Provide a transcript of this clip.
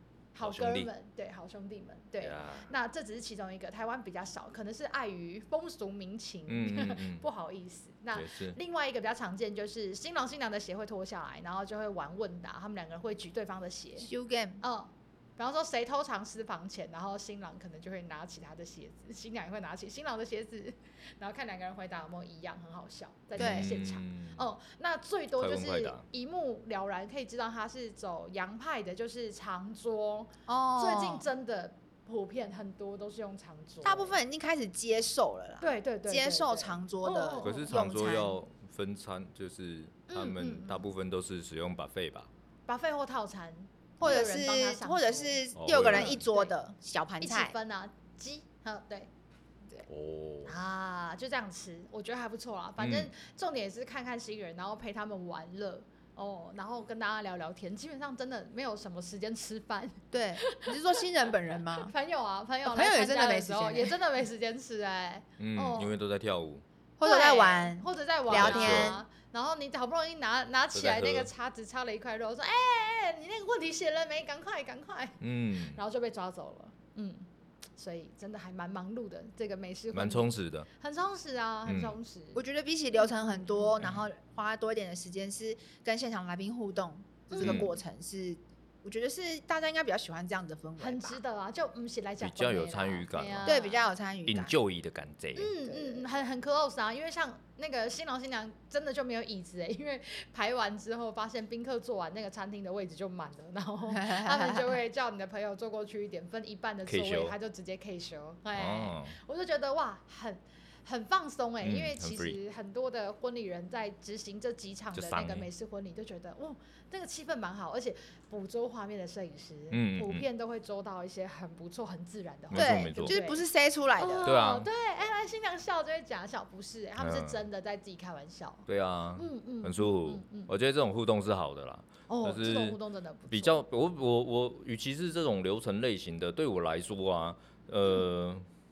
好好兄哥弟们，对，好兄弟们， 对。啊，那这只是其中一个，台湾比较少，可能是碍于风俗民情，嗯嗯 不好意思。那嗯，也是，另外一个比较常见就是新郎新娘的鞋会脱下来，然后就会玩问答，他们两个人会举对方的鞋，修 game 嗯，比方说谁偷藏私房钱，然后新郎可能就会拿起他的鞋子，新娘也会拿起新郎的鞋子，然后看两个人回答有没有一样，很好笑，在这个对现场。嗯哦、那最多就快问快是答一目了然，可以知道他是走洋派的，就是长桌。哦最近真的普遍很多都是用长桌，大部分已经开始接受了啦，对对对对接受对长桌的哦可是用常说餐要分餐，就是他嗯们嗯大部分都是使用 buffet 吧，把费或套餐，或者有人帮他是上或者桌是哦六个我有人一桌的小盘一起菜，分啊，鸡，好对哦，啊，就这样吃，我觉得还不错啦。反正嗯重点是看看新人，然后陪他们玩乐哦，然后跟大家聊聊天。基本上真的没有什么时间吃饭，？对，你是说新人本人吗 朋友啊，朋友哦来朋友也参真加的没时时候间欸也真的没时间吃哎、哦嗯，因为都在跳舞， 或者对在玩，或者在玩啊聊天然后你好不容易拿拿起来都在那喝个叉子叉了一块肉，说：“哎、哎、哎你那个问题写了没？赶快，赶快！”嗯，然后就被抓走了。嗯，所以真的还蛮忙碌的，这个美食蛮充实的，很充实啊，很嗯充实。我觉得比起流程很多，然后花多一点的时间是跟现场来宾互动，这个嗯过程是我觉得是大家应该比较喜欢这样的氛围吧，很值得啊，就唔是来讲比较有参与感啊对比。较有参与引感。 就医的感觉。嗯嗯嗯，很很 close 啊，因为像那个新郎新娘真的就没有椅子哎、因为排完之后发现宾客坐完那个餐厅的位置就满了，然 后他们就会叫你的朋友坐过去一点，分一半的座可以位休，他就直接可以休。哎，哦，我就觉得哇，很很放松哎、嗯因为很其 free 实很多的婚礼人在执行这几场就的上那个欸美式婚礼，就觉得哦，那个气氛蛮好，而且捕捉画面的摄影师，嗯嗯普嗯遍都会捉到一些很不错、很自然的画没错面，没，对错就是不是塞出来的，对啊哦对，哎，来新娘笑就会假笑，不是，他们是嗯真的在自己开玩笑。对啊，嗯嗯，很舒服嗯嗯。我觉得这种互动是好的啦，哦，就这种是互动真的不错比较我我我，与其是这种流程类型的，对我来说啊，呃，